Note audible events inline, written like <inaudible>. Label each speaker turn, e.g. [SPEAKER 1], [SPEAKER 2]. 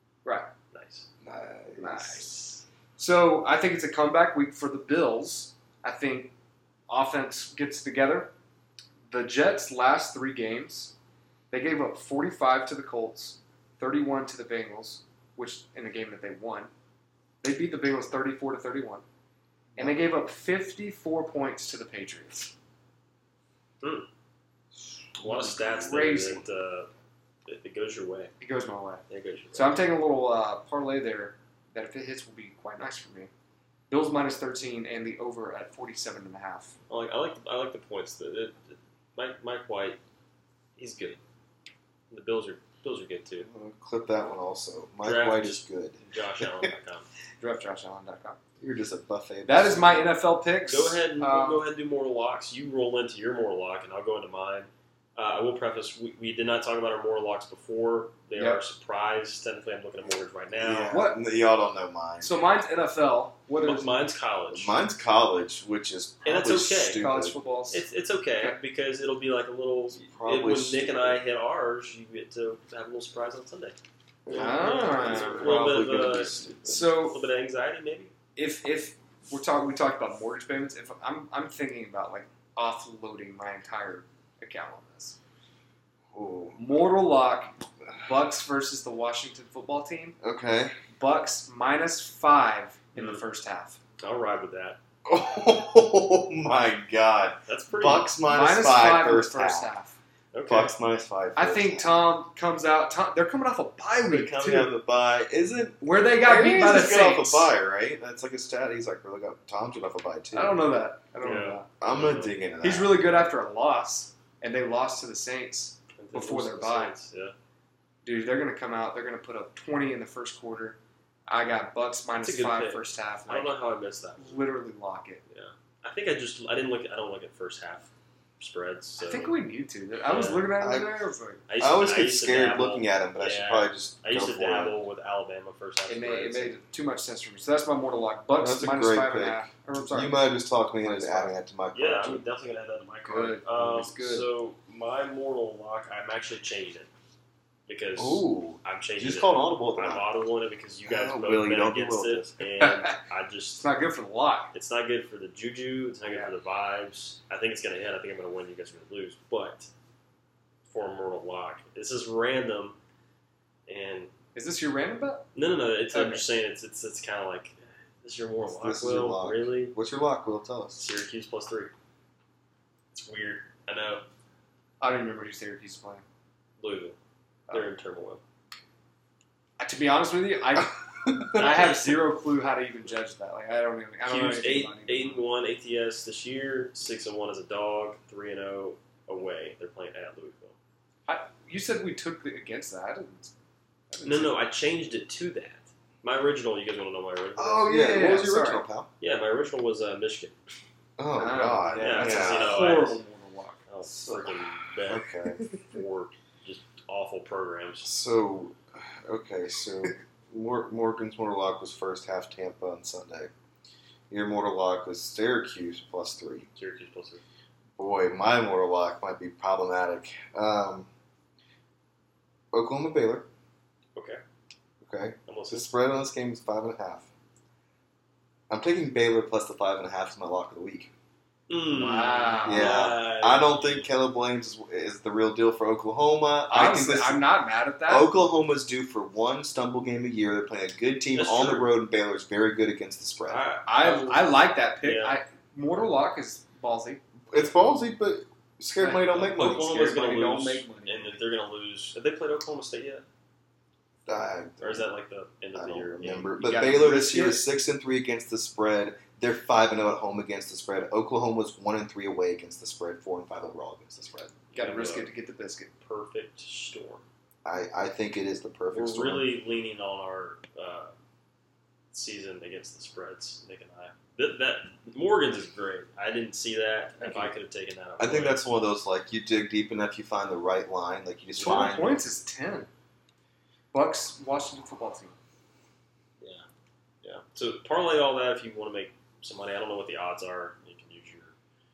[SPEAKER 1] Right.
[SPEAKER 2] Nice.
[SPEAKER 3] Nice.
[SPEAKER 1] Nice. So I think it's a comeback week for the Bills. I think offense gets together. The Jets' last three games, they gave up 45 to the Colts, 31 to the Bengals, which in a game that they won, they beat the Bengals 34 to 31, and they gave up 54 points to the Patriots.
[SPEAKER 2] A lot of stats there
[SPEAKER 1] Crazy.
[SPEAKER 2] that uh, it, it goes your way.
[SPEAKER 1] It goes my way.
[SPEAKER 2] It goes your
[SPEAKER 1] So
[SPEAKER 2] way.
[SPEAKER 1] I'm taking a little uh, parlay there that if it hits will be quite nice for me. Bills minus 13 and the over at 47 and a half.
[SPEAKER 2] I like I like the, I like the points. The, the, the- Mike Mike White, he's good. The Bills are Bills are good too.
[SPEAKER 3] I'm gonna Uh, clip that one also. Mike
[SPEAKER 2] Draft.
[SPEAKER 3] White is good.
[SPEAKER 2] JoshAllen.com.
[SPEAKER 1] DraftJoshAllen.com.
[SPEAKER 3] You're just a buffet.
[SPEAKER 1] That is my NFL picks.
[SPEAKER 2] Go ahead and
[SPEAKER 1] Um,
[SPEAKER 2] go ahead and do more locks. You roll into your more lock, and I'll go into mine. Uh, I will preface: we, we did not talk about our more locks before. They
[SPEAKER 1] Yep.
[SPEAKER 2] are a surprise. Technically, I'm looking at mortgage right now.
[SPEAKER 3] Yeah,
[SPEAKER 1] What?
[SPEAKER 3] n- Y'all don't know mine.
[SPEAKER 1] So mine's NFL. What
[SPEAKER 2] M-
[SPEAKER 1] is
[SPEAKER 2] Mine's college.
[SPEAKER 3] Mine's college, which is probably
[SPEAKER 2] And it's okay.
[SPEAKER 3] Stupid.
[SPEAKER 1] college football?
[SPEAKER 2] It's it's okay because it'll be like a little.
[SPEAKER 3] It's
[SPEAKER 2] It,
[SPEAKER 3] probably
[SPEAKER 2] when Nick and I
[SPEAKER 3] stupid.
[SPEAKER 2] hit ours, you get to have a little surprise on Sunday.
[SPEAKER 1] Ah.
[SPEAKER 2] It's a little
[SPEAKER 3] probably
[SPEAKER 2] bit of
[SPEAKER 3] gonna
[SPEAKER 2] uh,
[SPEAKER 3] be stupid.
[SPEAKER 2] a
[SPEAKER 1] So
[SPEAKER 2] little bit of anxiety, maybe.
[SPEAKER 1] if if we're talking, we talked about mortgage payments. If I'm I'm thinking about like offloading my entire account on this.
[SPEAKER 3] Ooh.
[SPEAKER 1] Mortal lock, Bucks versus the Washington football team.
[SPEAKER 3] Okay. <laughs>
[SPEAKER 1] Bucks minus five in the
[SPEAKER 2] Mm.
[SPEAKER 1] first half.
[SPEAKER 2] I'll ride with that.
[SPEAKER 3] Oh my God!
[SPEAKER 2] That's pretty.
[SPEAKER 3] Bucks minus
[SPEAKER 1] Minus
[SPEAKER 3] five,
[SPEAKER 1] in the
[SPEAKER 3] first
[SPEAKER 1] first
[SPEAKER 3] half.
[SPEAKER 1] half.
[SPEAKER 2] Okay.
[SPEAKER 3] Fox minus five.
[SPEAKER 1] I
[SPEAKER 3] first.
[SPEAKER 1] think Tom comes out. Tom, they're coming off a bye
[SPEAKER 3] They're
[SPEAKER 1] week
[SPEAKER 3] coming
[SPEAKER 1] too,
[SPEAKER 3] out of the bye. Isn't
[SPEAKER 1] where they got beat
[SPEAKER 3] Arians
[SPEAKER 1] by the
[SPEAKER 3] just got off
[SPEAKER 1] Saints.
[SPEAKER 3] a bye, right? That's like a stat. He's like, really got Tom's off a bye too.
[SPEAKER 1] I don't know that. I don't
[SPEAKER 2] Yeah.
[SPEAKER 1] know
[SPEAKER 3] I'm gonna dig into
[SPEAKER 1] that.
[SPEAKER 3] that.
[SPEAKER 1] He's really good after a loss, and they lost to the Saints. Before their bye.
[SPEAKER 2] Yeah.
[SPEAKER 1] Dude, they're gonna come out. They're gonna put up 20 in the first quarter. I got Bucks minus
[SPEAKER 2] That's a good
[SPEAKER 1] five
[SPEAKER 2] pick.
[SPEAKER 1] first half.
[SPEAKER 2] I don't know how I missed that.
[SPEAKER 1] Literally lock it.
[SPEAKER 2] I think I just I didn't look. I don't look at first half spreads. So
[SPEAKER 1] I think we need to. I was
[SPEAKER 2] Yeah.
[SPEAKER 1] looking at it
[SPEAKER 3] I-
[SPEAKER 1] there. I was like,
[SPEAKER 2] used
[SPEAKER 3] I
[SPEAKER 2] to-
[SPEAKER 3] always get
[SPEAKER 2] used to
[SPEAKER 3] scared
[SPEAKER 2] dabble.
[SPEAKER 3] looking at him, but I should
[SPEAKER 2] Yeah.
[SPEAKER 3] probably just.
[SPEAKER 2] I used
[SPEAKER 3] go
[SPEAKER 2] to
[SPEAKER 3] for it.
[SPEAKER 2] dabble with Alabama first half
[SPEAKER 1] it made it
[SPEAKER 2] spreads.
[SPEAKER 1] made too much sense for me. So that's my mortal lock. Bucks
[SPEAKER 3] That's a
[SPEAKER 1] minus
[SPEAKER 3] great
[SPEAKER 1] five and a
[SPEAKER 3] pick.
[SPEAKER 1] half. Or, I'm sorry.
[SPEAKER 3] You might have just talked me
[SPEAKER 1] Minus
[SPEAKER 3] into
[SPEAKER 1] five.
[SPEAKER 3] adding that to my card.
[SPEAKER 2] yeah, I'm
[SPEAKER 3] too.
[SPEAKER 2] definitely gonna add that to my card.
[SPEAKER 1] Good.
[SPEAKER 2] Um,
[SPEAKER 1] That's good.
[SPEAKER 2] So my mortal lock, I'm actually changing it because
[SPEAKER 3] Ooh,
[SPEAKER 2] I'm
[SPEAKER 3] you
[SPEAKER 2] changing.
[SPEAKER 3] just
[SPEAKER 2] it.
[SPEAKER 3] called audible.
[SPEAKER 2] I'm
[SPEAKER 3] At that.
[SPEAKER 2] audible in it because you guys
[SPEAKER 3] Oh,
[SPEAKER 2] both
[SPEAKER 3] Willie,
[SPEAKER 2] bet
[SPEAKER 3] don't do
[SPEAKER 2] against
[SPEAKER 3] well
[SPEAKER 2] it,
[SPEAKER 3] with <laughs>
[SPEAKER 2] and I
[SPEAKER 1] it's
[SPEAKER 2] just
[SPEAKER 1] not good for the lock.
[SPEAKER 2] it's not good for the juju. It's not good
[SPEAKER 1] Yeah.
[SPEAKER 2] for the vibes. I think it's gonna hit. I think I'm gonna win. You guys are gonna lose, but for a mortal lock, this is random, and
[SPEAKER 1] Is this your random bet?
[SPEAKER 2] No, no, no. It's, I'm
[SPEAKER 1] Okay.
[SPEAKER 2] just saying it's it's, it's kind of like this is your moral
[SPEAKER 3] This-
[SPEAKER 2] lock,
[SPEAKER 3] this is
[SPEAKER 2] Will.
[SPEAKER 3] your lock.
[SPEAKER 2] Really,
[SPEAKER 3] What's your lock, Will? Tell us.
[SPEAKER 2] Syracuse plus three. It's weird. I know
[SPEAKER 1] I don't remember who Syracuse is playing.
[SPEAKER 2] Louisville. They're in turmoil.
[SPEAKER 1] Uh, To be honest with you,
[SPEAKER 3] <laughs>
[SPEAKER 1] I I have zero clue how to even judge that. Like I don't even. I don't know
[SPEAKER 2] Hughes
[SPEAKER 1] anything
[SPEAKER 2] eight
[SPEAKER 1] about either
[SPEAKER 2] eight and
[SPEAKER 1] one.
[SPEAKER 2] one ATS this year. Six and one as a dog. Three and zero away. They're playing at Louisville.
[SPEAKER 1] You said we took the, against that. I didn't, I didn't
[SPEAKER 2] No,
[SPEAKER 1] see-
[SPEAKER 2] no. I changed it to that. My original. You guys want to know my original?
[SPEAKER 1] Oh yeah.
[SPEAKER 3] yeah,
[SPEAKER 1] yeah,
[SPEAKER 3] what was your
[SPEAKER 1] sorry.
[SPEAKER 3] original, pal?
[SPEAKER 2] Yeah, my original was uh, Michigan.
[SPEAKER 3] Oh,
[SPEAKER 1] Oh,
[SPEAKER 3] God.
[SPEAKER 1] Yeah, that's
[SPEAKER 2] yeah.
[SPEAKER 1] a
[SPEAKER 2] You know, I
[SPEAKER 1] horrible mortal lock.
[SPEAKER 2] I was freaking
[SPEAKER 3] <laughs>
[SPEAKER 2] bet
[SPEAKER 3] Okay.
[SPEAKER 2] for just awful programs.
[SPEAKER 3] So, okay, so Mor- Morgan's mortal lock was first half Tampa on Sunday. Your mortal lock was Syracuse plus three.
[SPEAKER 2] Syracuse plus three.
[SPEAKER 3] Boy, my mortal lock might be problematic. Um, Oklahoma Baylor.
[SPEAKER 2] Okay.
[SPEAKER 3] Okay.
[SPEAKER 2] I'm listening.
[SPEAKER 3] The spread on this game is five and a half. I'm taking Baylor plus the five and a half as my lock of the week.
[SPEAKER 2] Mm.
[SPEAKER 1] Wow.
[SPEAKER 2] Uh,
[SPEAKER 3] Yeah. I don't think Caleb Williams is, is the real deal for Oklahoma. I think
[SPEAKER 1] Honestly,
[SPEAKER 3] this Oh.
[SPEAKER 1] I'm not mad at that.
[SPEAKER 3] Oklahoma's due for one stumble game a year. They're playing a good team
[SPEAKER 2] That's
[SPEAKER 3] on the
[SPEAKER 2] true.
[SPEAKER 3] road, and Baylor's very good against the spread.
[SPEAKER 2] I,
[SPEAKER 1] I I like that pick.
[SPEAKER 2] Yeah.
[SPEAKER 1] I, mortal lock is ballsy.
[SPEAKER 3] It's ballsy, but scared money don't make money.
[SPEAKER 2] Oklahoma's
[SPEAKER 1] Scared money
[SPEAKER 2] going to
[SPEAKER 1] don't
[SPEAKER 2] lose,
[SPEAKER 1] make money.
[SPEAKER 2] and if they're going to lose, have they played Oklahoma State yet,
[SPEAKER 3] I,
[SPEAKER 2] or is that like the end of
[SPEAKER 3] I
[SPEAKER 2] the
[SPEAKER 3] don't
[SPEAKER 2] year?
[SPEAKER 3] remember.
[SPEAKER 1] You
[SPEAKER 3] But
[SPEAKER 1] got
[SPEAKER 3] Baylor
[SPEAKER 1] it.
[SPEAKER 3] this year is six and three against the spread. They're five and zero at home against the spread. Oklahoma's one and three away against the spread. Four and five overall against the spread.
[SPEAKER 1] Got to risk it to get the biscuit.
[SPEAKER 2] Perfect storm.
[SPEAKER 3] I, I think it is the perfect
[SPEAKER 2] We're
[SPEAKER 3] storm.
[SPEAKER 2] really leaning on our uh, season against the spreads, Nick and I. That, that Morgan's is great. I didn't see that. If I could have taken that,
[SPEAKER 3] I think
[SPEAKER 2] would.
[SPEAKER 3] that's one of those like you dig deep enough, you find the right line. Like you just
[SPEAKER 1] Twelve
[SPEAKER 3] find
[SPEAKER 1] points is ten. Bucks Washington football team. <laughs>
[SPEAKER 2] Yeah, yeah. So parlay all that if you want to make some money. I don't know what the odds are. You can use your